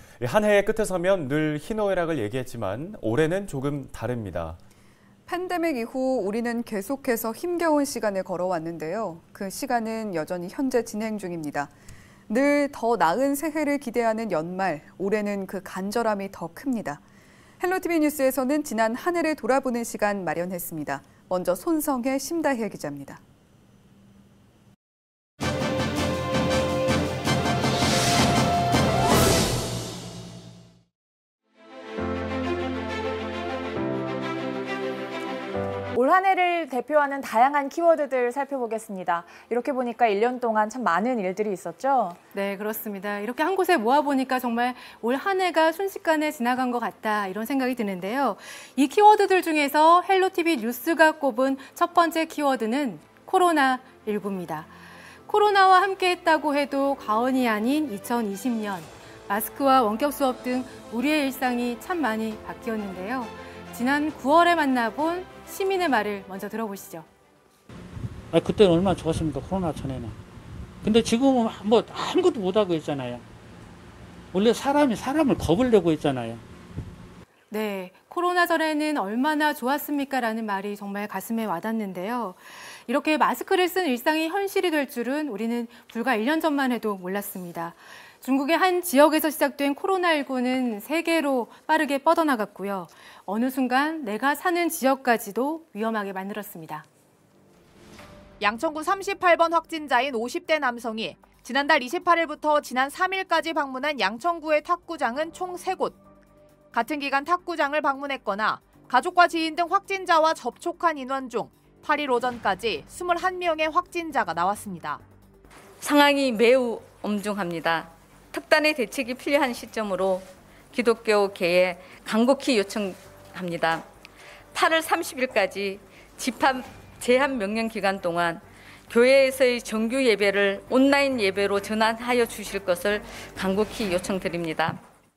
한 해의 끝에 서면 늘 희노애락을 얘기했지만 올해는 조금 다릅니다. 팬데믹 이후 우리는 계속해서 힘겨운 시간을 걸어왔는데요. 그 시간은 여전히 현재 진행 중입니다. 늘 더 나은 새해를 기대하는 연말, 올해는 그 간절함이 더 큽니다. 헬로티비 뉴스에서는 지난 한 해를 돌아보는 시간 마련했습니다. 먼저 손성혜 심다혜 기자입니다. 한 해를 대표하는 다양한 키워드들 살펴보겠습니다. 이렇게 보니까 1년 동안 참 많은 일들이 있었죠? 네, 그렇습니다. 이렇게 한 곳에 모아보니까 정말 올 한 해가 순식간에 지나간 것 같다 이런 생각이 드는데요. 이 키워드들 중에서 헬로티비 뉴스가 꼽은 첫 번째 키워드는 코로나19입니다. 코로나와 함께했다고 해도 과언이 아닌 2020년 마스크와 원격 수업 등 우리의 일상이 참 많이 바뀌었는데요. 지난 9월에 만나본 시민의 말을 먼저 들어보시죠. 아 그때는 얼마나 좋았습니까 코로나 전에는. 근데 지금은 뭐 아무것도 못하고 있잖아요. 원래 사람이 사람을 겁을 내고 있잖아요. 네, 코로나 전에는 얼마나 좋았습니까? 라는 말이 정말 가슴에 와닿는데요. 이렇게 마스크를 쓴 일상이 현실이 될 줄은 우리는 불과 1년 전만 해도 몰랐습니다. 중국의 한 지역에서 시작된 코로나19는 세계로 빠르게 뻗어나갔고요. 어느 순간 내가 사는 지역까지도 위험하게 만들었습니다. 양천구 38번 확진자인 50대 남성이 지난달 28일부터 지난 3일까지 방문한 양천구의 탁구장은 총 3곳. 같은 기간 탁구장을 방문했거나 가족과 지인 등 확진자와 접촉한 인원 중 8일 오전까지 21명의 확진자가 나왔습니다. 상황이 매우 엄중합니다. 특단의 대책이 필요한 시점으로 기독교계에 간곡히 요청합니다. 8월 30일까지 집합 제한 명령 기간 동안 교회에서의 정규 예배를 온라인 예배로 전환하여 주실 것을 간곡히 요청드립니다.